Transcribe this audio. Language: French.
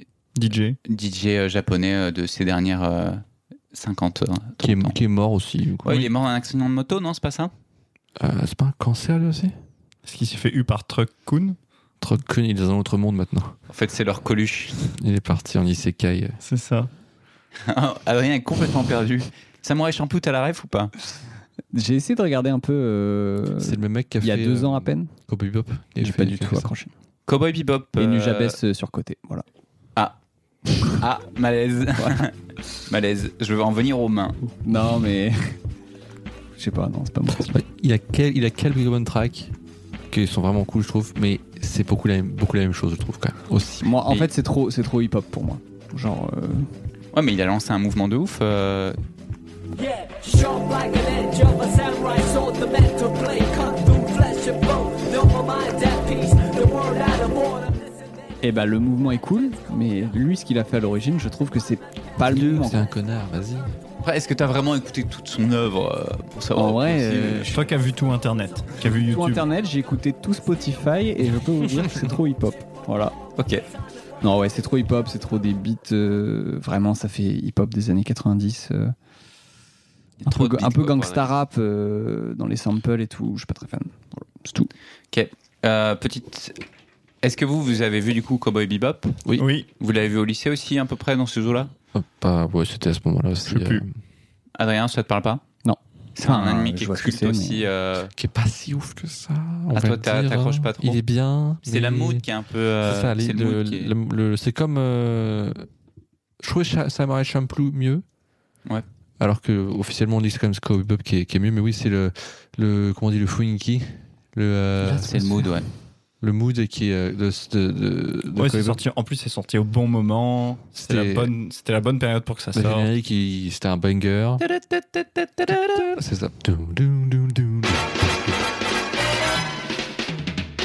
DJ. DJ euh, japonais euh, de ces dernières euh, 50 euh, 30 Qui ans. est, qui est mort aussi. quoi. Ouais, Il est mort d'un accident de moto, non C'est pas ça Euh, c'est pas un cancer lui aussi Est-ce qu'il s'est fait eu par Truck Kun Trop con, il est dans un autre monde maintenant. En fait, c'est leur coluche. Il est parti en isekai. euh. C'est ça. Ah, Adrien est complètement perdu. Samurai Champloo, t'as la ref ou pas J'ai essayé de regarder un peu. euh, C'est le même mec qui a il y fait. a deux euh, ans à peine. Cowboy Bebop. Il a J'ai fait- pas du il a tout fait ça. accroché. Cowboy Bebop. Et euh, Nujabes euh, surcoté. Voilà. Ah, malaise. malaise. Je vais en venir aux mains. Non, mais. Je sais pas, non, c'est pas moi. Ouais, Il a, quel, il a quelques bonnes tracks qui sont vraiment cool, je trouve, mais c'est beaucoup la, même, beaucoup la même chose, je trouve, quand même. Aussi. Moi, en Mais- fait, c'est trop, c'est trop hip-hop pour moi. Genre, euh, Ouais, mais il a lancé un mouvement de ouf. euh, Yeah, sharp like an edge of a samurai sword, the meant to play, cut through flesh and bone. Never mind that piece, the world out of order. Listen, then. eh ben, le mouvement est cool, mais lui, ce qu'il a fait à l'origine, je trouve que c'est pas le mouvement. C'est un connard, vas-y. Après, est-ce que t'as vraiment écouté toute son œuvre euh, pour savoir En vrai, si- euh, Toi qui as vu tout Internet, qui a vu tout YouTube. internet, j'ai écouté tout Spotify et je peux vous dire que c'est trop hip-hop. Voilà. Ok. Non, ouais, c'est trop hip-hop, c'est trop des beats. euh, vraiment, ça fait hip-hop des années 90. euh, un Trop peu, de un peu beatbox, gangsta rap euh, dans les samples et tout. Je suis pas très fan. Voilà, c'est tout. Euh, petite. Est-ce que vous, vous avez vu du coup Cowboy Bebop Oui, Vous l'avez vu au lycée aussi, à peu près, dans ce zoo-là Hop, ah, ouais, c'était à ce moment-là euh, aussi. sais plus. Adrien, ça te parle pas Non. C'est un Enfin, anime Ah, je qui est vois ce que culte c'est, mais- aussi. euh, qui est pas si ouf que ça. on Ah, va toi, le t'as- dire, t'accroches hein. pas trop. Il est bien. C'est la mais- mood qui est un peu. euh, C'est ça, les- c'est le le- mood qui est- le- le- c'est comme. euh, je trouvais Cha- Samurai Champloo mieux. Ouais. Alors que officiellement on dit que c'est quand même Cowboy Bebop qui est, qui est mieux, mais oui, c'est le, le. Comment on dit, le Fuinky. Le, euh, C'est le mood, ouais. le mood qui est euh, de, de, de, de Ouais, Cowboy c'est Bebop. sorti. En plus, c'est sorti au bon moment. C'était la C'était- bonne, c'était la bonne période pour que ça Le sorte. Bah, générique, il- c'était un banger. C'est ça. Doum, doum, doum, doum.